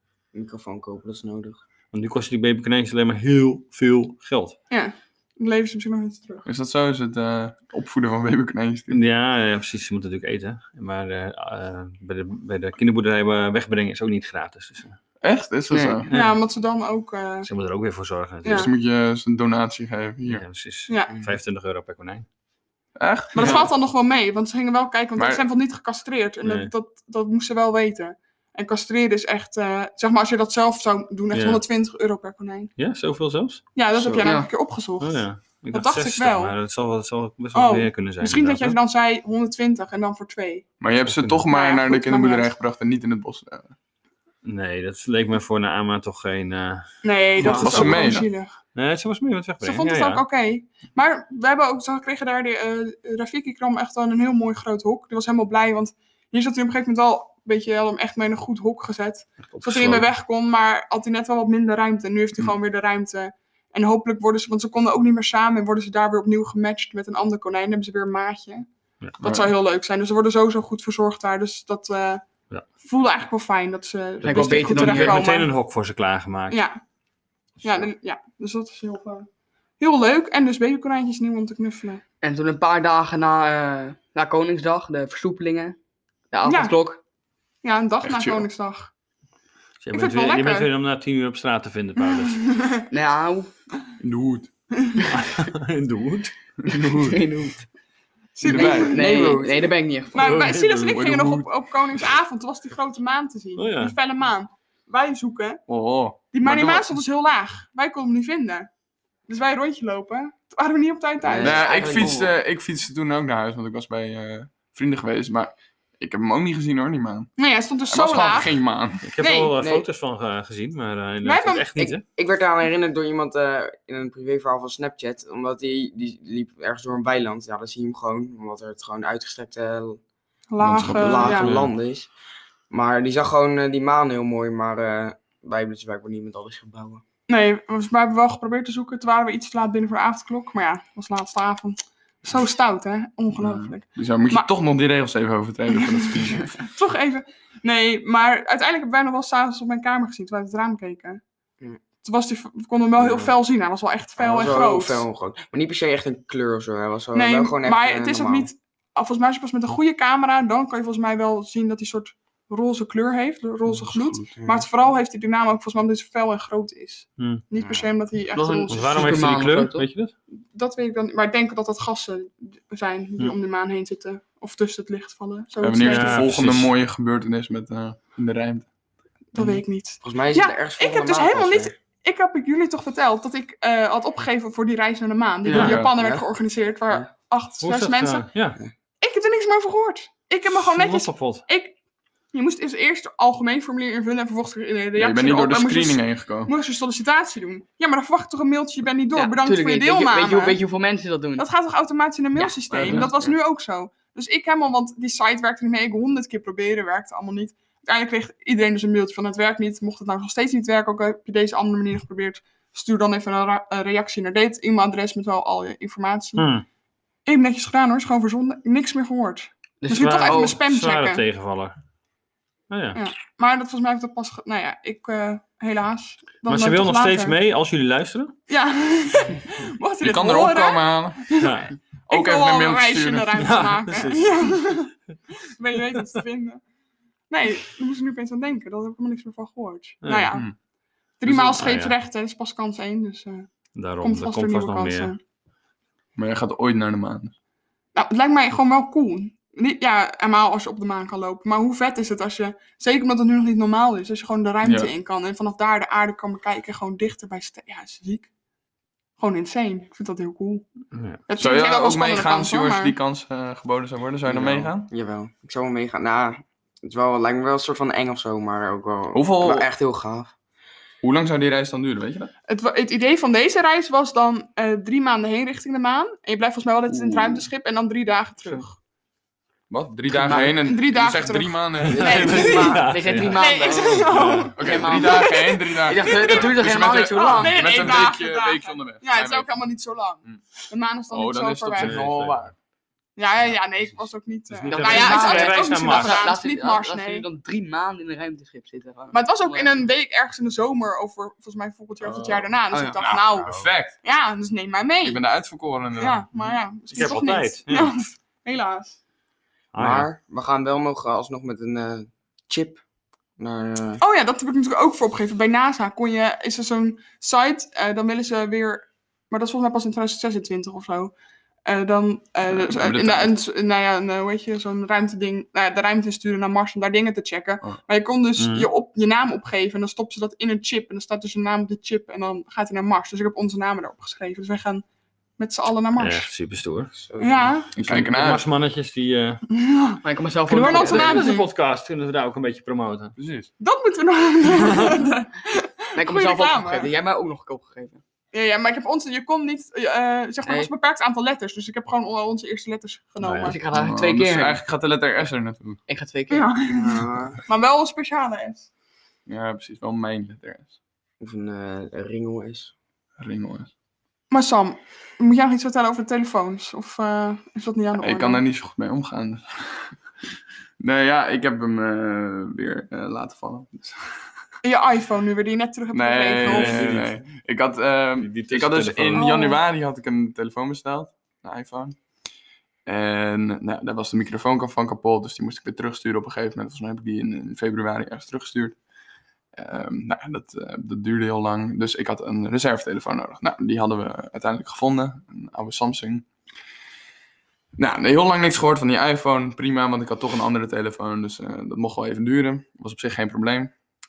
microfoon kopen, dat is nodig. Want nu kosten die babykonijntjes alleen maar heel veel geld. Dan leven ze misschien nog eens terug. Is dat zo? Is het eh, opvoeden van babykonijntjes? Ja, eh, precies. Ze moeten natuurlijk eten. Maar eh, eh, bij, de, bij de kinderboerderij eh, wegbrengen is ook niet gratis. Dus eh, Echt? Is dat Nee. zo? Ja, omdat ze dan ook... eh, ze moeten er ook weer voor zorgen. Dus natuurlijk. dan moet je ze een donatie geven hier. Ja, precies. ja. 25 euro per konijn. Echt? Maar dat Ja. valt dan nog wel mee, want ze gingen wel kijken, want Maar- ze zijn wel niet gecastreerd. En Nee. dat, dat, dat moesten ze wel weten. En castreren is echt, eh, zeg maar als je dat zelf zou doen, echt Ja. 120 euro per konijn. Ja, zoveel zelfs? Ja, dat Zo. heb jij nou Ja. een keer opgezocht. Oh, ja. Ik Dat dacht ik wel. Maar dat zal, wel- dat zal best wel Oh, meer kunnen zijn. Misschien dat jij inderdaad, dan zei 120 en dan voor twee. Maar je hebt ze toch Nou maar ja, naar de goed, maakt niet kinderboerderij uit. gebracht en niet in het bos. eh, hè? Nee, dat leek me voor Naama toch geen... eh, Nee, dat Maar is was ze ook mee wel dan? zielig. Nee, ze was meer wat Ze wegbrengen. vond het ja, ook oké. ja. Maar we hebben ook, ze kregen daar de eh, Rafiki Kram echt wel in een heel mooi groot hok. Die was helemaal blij, want hier zat hij op een gegeven moment al een beetje, hadden hem echt mee in een goed hok gezet. Zodat hij in mijn weg kon, maar had hij net wel wat minder ruimte. En nu heeft hij Hm. gewoon weer de ruimte. En hopelijk worden ze, want ze konden ook niet meer samen, en worden ze daar weer opnieuw gematcht met een ander konijn. Dan hebben ze weer een maatje. maar- Dat zou heel leuk zijn. Dus ze worden sowieso goed verzorgd daar. Dus dat eh Ja. voelde eigenlijk wel fijn dat ze. wel best beter goed dan Dan werd terechtkomen. meteen een hok voor ze klaargemaakt. Ja. Ja, dan- ja, dus dat is heel, eh, heel leuk. En dus babykonijntjes nieuw om te knuffelen. En toen een paar dagen na, eh, na Koningsdag, de versoepelingen, de avondklok. Ja, een dag Echt na chill. Koningsdag. Dus je, Ik bent vind het wel weer, je bent lekker. weer om na tien uur op straat te vinden, Paulus. Nou, In de hoed. Doe het. In de hoed. geen hoed. In de Nee, wijk. Nee, Nee, hoed. nee, daar ben ik niet echt van. Maar, maar Oh, Silas en ik oh, gingen de nog hoed. op, op Koningsavond. Toen was die grote maan te zien. Oh ja. Die felle maan. Wij zoeken. Oh. Die, maar die Maar maan toen- stond dus heel laag. Wij konden hem niet vinden. Dus wij een rondje lopen. Toen waren we niet op tijd thuis. Nee. Nou, ik eigenlijk fietste, ik fietste toen ook naar huis, want ik was bij eh, vrienden geweest. Maar ik heb hem ook niet gezien hoor, die maan. Nee, hij stond dus Er was zo gewoon laag. geen maan. Ik heb Nee, er wel eh, nee. foto's van eh, gezien, maar eh, Wij inderdaad hebben- echt niet, hè? Ik werd eraan herinnerd door iemand eh, in een privéverhaal van Snapchat. Omdat die, die liep ergens door een weiland. Ja, dan zie je hem gewoon. Omdat het gewoon uitgestrekte eh, Laag. eh, lage ja. ja. land is. Maar die zag gewoon eh, die maan heel mooi. Maar eh, wij hebben dus blijkbaar niet met alles gebouwen. Nee, we we hebben wel geprobeerd te zoeken. Toen waren we iets te laat binnen voor de avondklok. Maar ja, het was laatste avond. Zo stout, hè? Ongelooflijk. Dus daar moet je Maar- toch nog die regels even overtreden van het fietsen. Toch even. Nee, maar uiteindelijk hebben wij nog wel s'avonds op mijn kamer gezien toen we uit het raam keken. Ja. Toen was die, we konden hem wel heel Ja. fel zien. Hij was wel echt fel Hij en was wel heel groot. fel en groot. Maar niet per se echt een kleur of zo. Hij was wel, nee, wel gewoon echt maar eh, het is ook normaal. niet. ah, Volgens mij, als je pas met een goede camera, dan kan je volgens mij wel zien dat hij een soort roze kleur heeft, roze gloed. ja. Maar het vooral heeft hij die naam ook volgens mij omdat hij zo fel en groot is. Hmm. Niet per se omdat hij echt Dat is een- roze Want is. waarom heeft ze die Supermaan kleur? of zo, toch? Weet je dat? Dat weet ik dan niet. Maar ik denk dat dat gassen zijn die Ja. om de maan heen zitten. Of tussen het licht vallen. En Zoiets wanneer is de Ja, volgende precies. mooie gebeurtenis met, eh, in de ruimte? Dat weet ik niet. Volgens mij is het Ja, ergens ik heb volgende dus maand helemaal of zo. niet- Ik heb ik jullie toch verteld dat ik eh, had opgegeven voor die reis naar de maan. Die Ja. door Japanen werd Ja. georganiseerd. Waar Ja. acht Hoe is zes dat, mensen... eh, ja. Ik heb er niks meer over gehoord. Ik heb me gewoon netjes... Lappenpot. Ik... Je moest dus eerst het algemeen formulier invullen en vervolgens de reactie Ja, je bent niet door erop. de Dan moest je- dus screening heen gekomen. Moest je sollicitatie doen. Ja, maar dan verwacht je toch een mailtje, je bent niet door. Ja, Bedankt tuurlijk voor je niet. Weet deelname. Weet je, hoe- weet je hoeveel mensen dat doen? Dat gaat toch automatisch in een Ja, mailsysteem? ja. Dat was nu ook zo. Dus ik helemaal, want die site werkte niet mee. Ik honderd keer proberen, werkte allemaal niet. Uiteindelijk kreeg iedereen dus een mailtje van het werkt niet. Mocht het nou nog steeds niet werken, ook heb je deze andere manier geprobeerd. Stuur dan even een, ra- een reactie naar dit e-mailadres met wel al je informatie. Hmm. Ik heb netjes gedaan hoor, is gewoon verzonden. Niks meer gehoord. Dus Misschien we- toch even oh, mijn spam Zware checken. tegenvaller. Nou ja. Ja, Maar dat volgens mij heeft dat pas... ge- Nou ja, ik... eh, helaas. Dan Maar eh, ze wil tot nog steeds later. mee als jullie luisteren. Ja. Mocht je Je dit kan horen, erop komen halen. Ja. Ook ik even wil een wel een mailtje reisje in de sturen. ruimte Ja, maken. precies. Ja. Maar je weet het te vinden. Nee, daar moest ik nu opeens aan denken. Daar heb ik helemaal niks meer van gehoord. Nee. Nou ja, Hm. drie maal Dus dat- scheepsrecht, hè, dat is pas kans één. Dus eh Daarom, komt er vast komt weer vast nieuwe nog meer. kansen. Maar je gaat ooit naar de maan. Nou, het lijkt mij gewoon wel cool. Niet, ja, helemaal als je op de maan kan lopen. Maar hoe vet is het als je, zeker omdat het nu nog niet normaal is, als je gewoon de ruimte Ja. in kan en vanaf daar de aarde kan bekijken, gewoon dichter bij sterren. Ja, is ziek. Gewoon insane. Ik vind dat heel cool. Ja. Het Zou zijn jij wel ook spannende meegaan, kansen, Stuart, hoor, als maar- die kans eh, geboden zou worden? Zou je dan Jawel, meegaan? Jawel. Ik zou wel meegaan. Nou, het is wel, lijkt me wel een soort van eng of zo, maar ook wel, Hoeveel- wel echt heel gaaf. Hoe lang zou die reis dan duren, weet je dat? Het, wa- het idee van deze reis was dan eh, drie maanden heen richting de maan. En je blijft volgens mij wel altijd in het Oeh. ruimteschip en dan drie dagen terug. Wat? Drie dagen heen en Drie dagen je zegt drie terug. maanden. Nee, drie Ja, maanden. Nee, zijn ja. drie Nee, maanden. ik zeg Ja, Oké, Drie drie maanden. dagen heen, drie dagen Ik dacht, eh, dat duurt toch Dus je helemaal bent niet er- zo lang? Nee, nee, Met een dagen, weekje, dagen. week van de weg. Ja, het is Klein ook helemaal niet zo lang. Hm. De maan is dan Oh, niet dan zo is het ver op weg. zich nog wel waar. Ja, ja, ja, nee, ik was ook niet... Dus eh, niet nou dat we ja, het drie is maanden altijd ook niet reis naar zo lang Mars. gedaan. Het Laat is niet Mars, Laat je nee. dan drie maanden in een ruimteschip zitten. Maar het was ook in een week ergens in de zomer over, volgens mij volgend jaar of het jaar daarna. Dus Oh, ik ja. dacht, nou, Perfect. ja, dus neem mij mee. Ik ben de uitverkoren. eh. Ja, maar ja, dus Ik heb toch altijd. niet. Ja. Ja, Helaas. Ah, ja. maar we gaan wel nog eh, alsnog met een eh, chip naar... eh, Oh ja, dat heb ik natuurlijk ook voor opgegeven. Bij NASA kon je, is er zo'n site, eh, dan willen ze weer, maar dat is volgens mij pas in 2026 of zo. eh, dan eh, dus, eh, maar dat- nou, een, s- nou ja, een, eh, hoe heet je, zo'n ruimteding, nou ja, de ruimte insturen naar Mars om daar dingen te checken. Oh. Maar je kon dus Mhm. je, op, je naam opgeven en dan stopt ze dat in een chip. En dan staat dus je naam op die chip en dan gaat hij naar Mars. Dus ik heb onze namen erop geschreven. Dus wij gaan met z'n allen naar Mars. Echt super stoer. Zo. Ja. Ik kijk ernaar. Marsmannetjes die... eh, ja. Maar ik kan mezelf Kunnen we gewoon- een naam dat is een zien? podcast. Kunnen we daar ook een beetje promoten. Precies. Dat moeten we nog Nee, ik heb Goeie mezelf ook reclame. opgegeven. Jij mij ook nog opgegeven. ja, ja, maar ik heb onze, je kon niet, eh, eh, zeg maar, Nee. ons beperkt aantal letters. Dus ik heb gewoon on- onze eerste letters genomen. Dus ik ga daar Oh, twee dus keer heen. Eigenlijk gaat de letter S er naartoe. Ik ga twee keer. Ja. Ja. Maar wel een speciale S. Ja, precies. Wel mijn letter S. Of een eh, ringel is. Ringel S. Maar Sam, moet jij nog iets vertellen over de telefoons? Of eh, is dat niet aan de orde? Ik kan daar niet zo goed mee omgaan. dus. nee, ja, ik heb hem eh, weer eh, laten vallen. Dus- Je iPhone nu weer, die je net terug hebt Nee, nee, gegeven. nee, Of... nee, nee. Ik had, ehm, Die- die ik had dus in tussentelefoontjes. januari had ik een telefoon besteld. Een iPhone. En nou, daar was de microfoon van kapot, dus die moest ik weer terugsturen op een gegeven moment. Volgens mij heb ik die in, in februari ergens teruggestuurd. Ehm, nou, ja, dat, eh, dat duurde heel lang, dus ik had een reservetelefoon nodig. Nou, die hadden we uiteindelijk gevonden, een oude Samsung. Nou, heel lang niks gehoord van die iPhone, prima, want ik had toch een andere telefoon, dus eh, dat mocht wel even duren. Was op zich geen probleem.